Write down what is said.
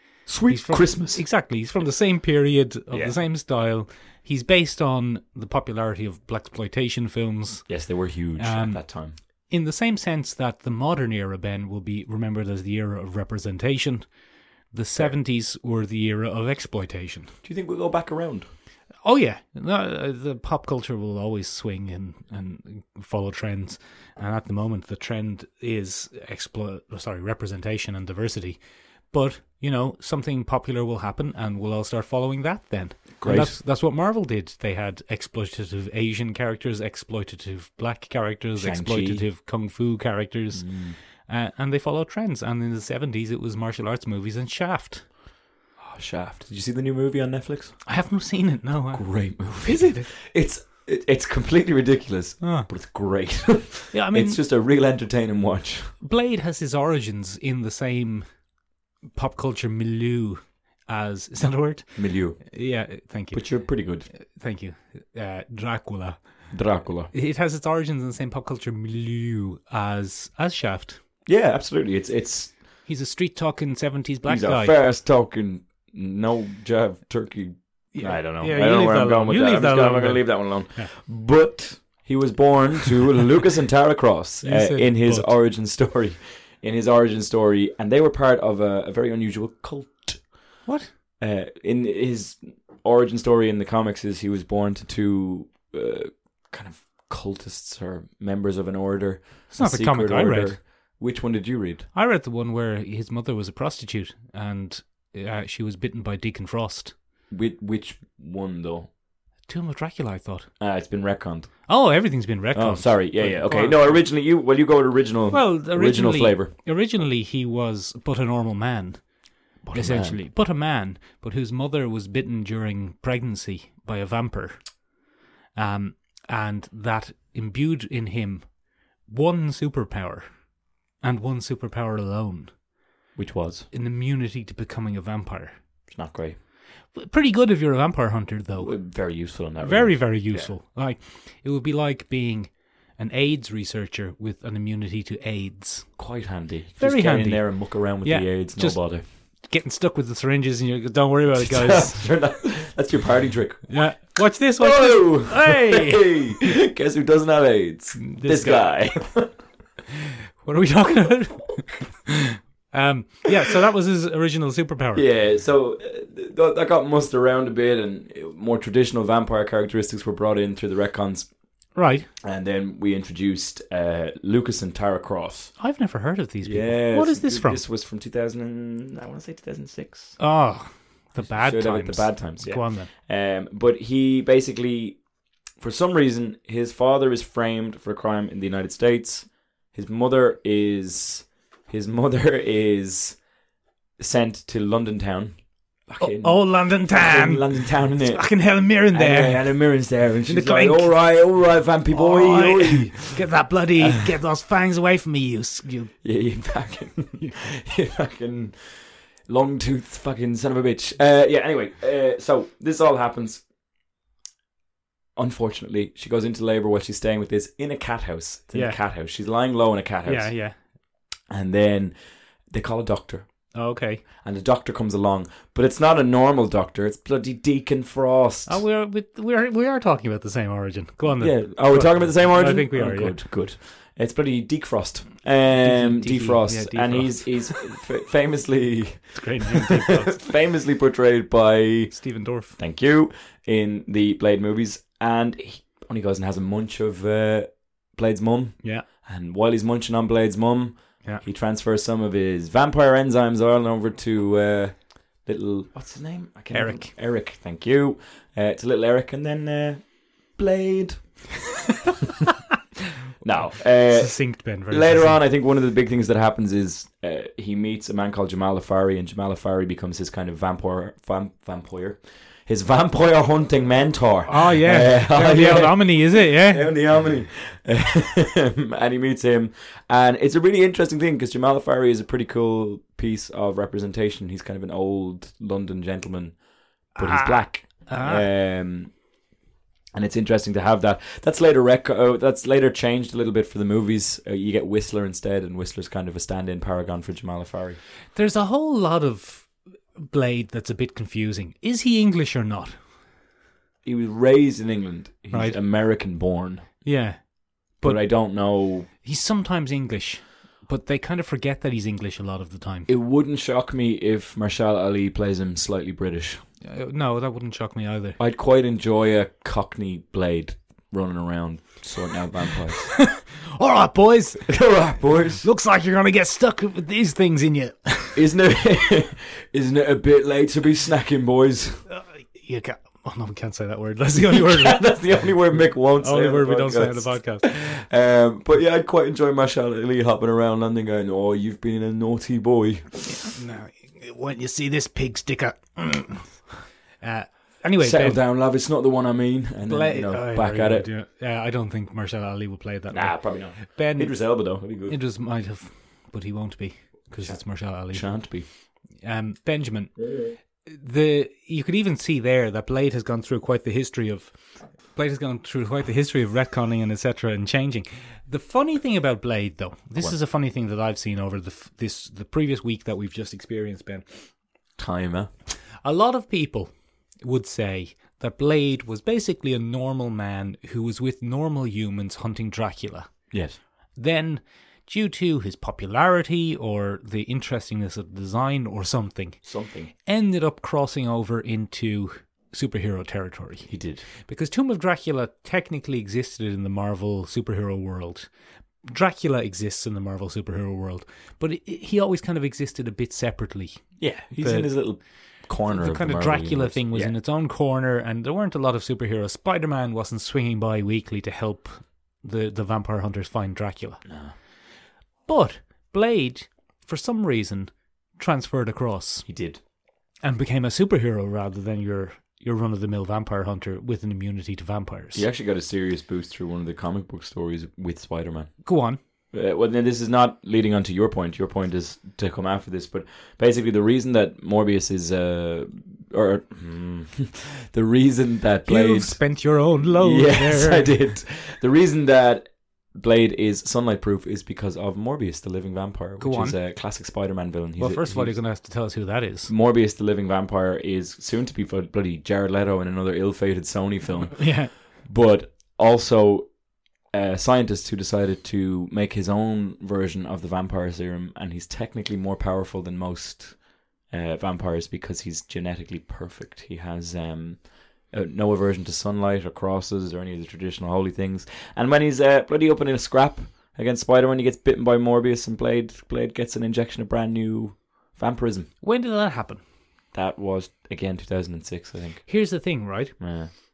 sweet He's from, Christmas. Exactly. He's from the same period of Yeah. the same style. He's based on the popularity of black exploitation films Yes, they were huge Um, at that time. in the same sense that the modern era, Ben, will be remembered as the era of representation. The 70s were the era of exploitation. Do you think we'll go back around? Oh yeah, no, uh, the pop culture will always swing and and follow trends, and at the moment the trend is explo- sorry representation and diversity, but you know something popular will happen and we'll all start following that then. And Great. that's that's what Marvel did. They had exploitative Asian characters, exploitative black characters, Shang-Chi. Mm. exploitative kung fu characters, uh, and they followed trends. And in the seventies, it was martial arts movies and Shaft. Oh, Shaft. Did you see the new movie on Netflix? I haven't seen it. No, I- Great movie. is it? It's it, it's completely ridiculous, Ah. but it's great. Yeah, I mean, it's just a real entertaining watch. Blade has his origins in the same pop culture milieu as is that a word? Milieu, Yeah, thank you, but you're pretty good, thank you. Uh, Dracula. Dracula. It has its origins in the same pop culture milieu as as Shaft. Yeah, absolutely. It's it's He's a street talking seventies black He's guy. a fast talking, no jive turkey. I don't know. Yeah, you I don't know leave where that I'm going alone. with You that. leave I'm, just that gonna, alone, I'm gonna Ben. leave that one alone. But he was born to Lucas and Tara Cross uh, You said in his but. origin story. in his origin story, and they were part of a, a very unusual cult. What? Uh, in his origin story in the comics, is he was born to two uh, kind of cultists or members of an order. It's not a the comic secret I order. read. Which one did you read? I read the one where his mother was a prostitute and uh, she was bitten by Deacon Frost. Which, which one though? Tomb of Dracula, I thought. Uh, it's been retconned. Oh, everything's been retconned. Oh, sorry. Yeah, But- yeah. Okay. or- No, originally you. Well, you go with original. Well, original originally- flavor. Originally, he was but a normal man, But a essentially, but a man, but whose mother was bitten during pregnancy by a vampire, um, and that imbued in him one superpower, and one superpower alone: Which was? an immunity to becoming a vampire. It's not great. Pretty good if you're a vampire hunter, though. Very useful in that. very regard. very useful like it would be like being an aids researcher with an immunity to aids quite handy. Very just get handy. in there and muck around with Yeah, the AIDS. No just- bother. getting stuck with the syringes and you don't worry about it guys You're not- That's your party trick. yeah watch this watch this. Oh, Hey! Hey! Guess who doesn't have AIDS? This This, guy. what are we talking about um yeah so that was his original superpower yeah. So uh, th- that got mussed around a bit, and uh, more traditional vampire characteristics were brought in through the retcons, right and then we introduced uh, Lucas and Tara Cross. i've never heard of these people Yeah. what is this from This was from 2000. And, I want to say 2006. oh the bad Showed up at times The bad times. Yeah. go on then Um, but he basically, for some reason, his father is framed for a crime in the United States. His mother is his mother is sent to London town. oh, oh, london in town London town, isn't it? fucking hell mirren there and the mirror's there, and In the she's like, clink. "All right, all right, vampy boy, Oi. oi." Uh. get that bloody get those fangs away from me you, s- you Yeah, you fucking, you fucking long toothed fucking son of a bitch. Uh, yeah. Anyway, uh, so this all happens. Unfortunately, she goes into labor while she's staying with this in a cat house. It's in Yeah. a cat house. She's lying low in a cat house, yeah yeah and then they call a doctor, okay and the doctor comes along, but it's not a normal doctor. It's bloody Deacon Frost. Oh, we're we- we're we are talking about the same origin. Go on then. yeah. Are we talking about the same origin? I think we Oh, are. Good, good. It's bloody Decrost. Um, D- D- Defrost. yeah, And Defrost. he's he's f- famously Yeah. It's a great. name, Deep Throat. famously portrayed by Stephen Dorff. thank you in the Blade movies, and he only goes and has a munch of uh, Blade's mum. Yeah. And while he's munching on Blade's mum, Yeah. he transfers some of his vampire enzymes all over to uh, little what's his name? I can't Eric. remember. Eric, thank you. Uh, to little Eric, and then uh, Blade. no. Uh, Succinct Ben. Very Later succinct. on, I think one of the big things that happens is uh, he meets a man called Jamal Afari, and Jamal Afari becomes his kind of vampire, vam, vampire, his vampire hunting mentor. Oh yeah. Uh, Down the old Omni, is it? Yeah. Down the Omni. and he meets him, and it's a really interesting thing because Jamal Afari is a pretty cool piece of representation. He's kind of an old London gentleman, but he's Ah. black. Ah. Um, and it's interesting to have that. That's later rec- uh, That's later changed a little bit for the movies. Uh, you get Whistler instead, and Whistler's kind of a stand-in paragon for Jamal Afari. There's a whole lot of Blade that's a bit confusing. Is he English or not? He was raised in England. He's Right. American-born, Yeah. but, But- I don't know. He's sometimes English, but they kind of forget that he's English a lot of the time. It wouldn't shock me if Marshall Ali plays him slightly British. Uh, no, that wouldn't shock me either. I'd quite enjoy a Cockney blade running around sorting out vampires. All right, boys. All right, boys. Looks like you're gonna get stuck with these things in you. Isn't it? Isn't it a bit late to be snacking, boys? You can't. Oh no, we can't say that word. That's the only word. we- That's the only word Mick won't say. Only on the word we don't say on the podcast. podcast. Um, but yeah, I'd quite enjoy Marshall Ali hopping around London going, "Oh, you've been a naughty boy." No, when you see this pig sticker. Mm. Uh, anyway, Settle Ben- down, love. It's not the one I mean. And then, Blade- you know, Oh, back very at good, it. Yeah. Uh, I don't think Marcel Ali will play it that Nah, way. probably not. Ben Idris Elba though, that'd be good. Idris might have, but he won't be because it's Marcel Ali. Shan't be. Um, Benjamin, the you could even see there that Blade has gone through quite the history of Blade has gone through quite the history of retconning and etc. and changing. The funny thing about Blade, though, this is a funny thing that I've seen over the f- this the previous week that we've just experienced, Ben. Timer. A lot of people would say that Blade was basically a normal man who was with normal humans hunting Dracula. Yes. Then due to his popularity or the interestingness of design or something, Something. ended up crossing over into superhero territory. He did. Because Tomb of Dracula technically existed in the Marvel superhero world. Dracula exists in the Marvel superhero world, but it, it- he always kind of existed a bit separately. Yeah, he's The- in his little corner. the of kind the of Marvel Dracula universe. thing was Yeah. in its own corner, and there weren't a lot of superheroes. Spider Man wasn't swinging by weekly to help the, the vampire hunters find Dracula. No. But Blade, for some reason, transferred across He did. and became a superhero rather than your, your run of the mill vampire hunter with an immunity to vampires. He actually got a serious boost through one of the comic book stories with Spider Man. Go on. Uh, well, then this is not leading on to your point. Your point is to come after this, but basically the reason that Morbius is, uh, or hmm, the reason that Blade. You've spent your own load yes, there. I did. The reason that Blade is sunlight proof is because of Morbius, the living vampire, Go which is on. a classic Spider Man villain. He's Well, a- first of all, he's- you're going to have to tell us who that is. Morbius, the living vampire, is soon to be blo- bloody Jared Leto in another ill-fated Sony film, Yeah. but also a scientist who decided to make his own version of the vampire serum, and he's technically more powerful than most uh, vampires because he's genetically perfect. He has um, uh, no aversion to sunlight or crosses or any of the traditional holy things, and when he's uh, bloody up in a scrap against Spider-Man, he gets bitten by Morbius, and Blade Blade gets an injection of brand new vampirism. When did that happen? That was again 2006, I think. Uh, Here's the thing, right? Yeah.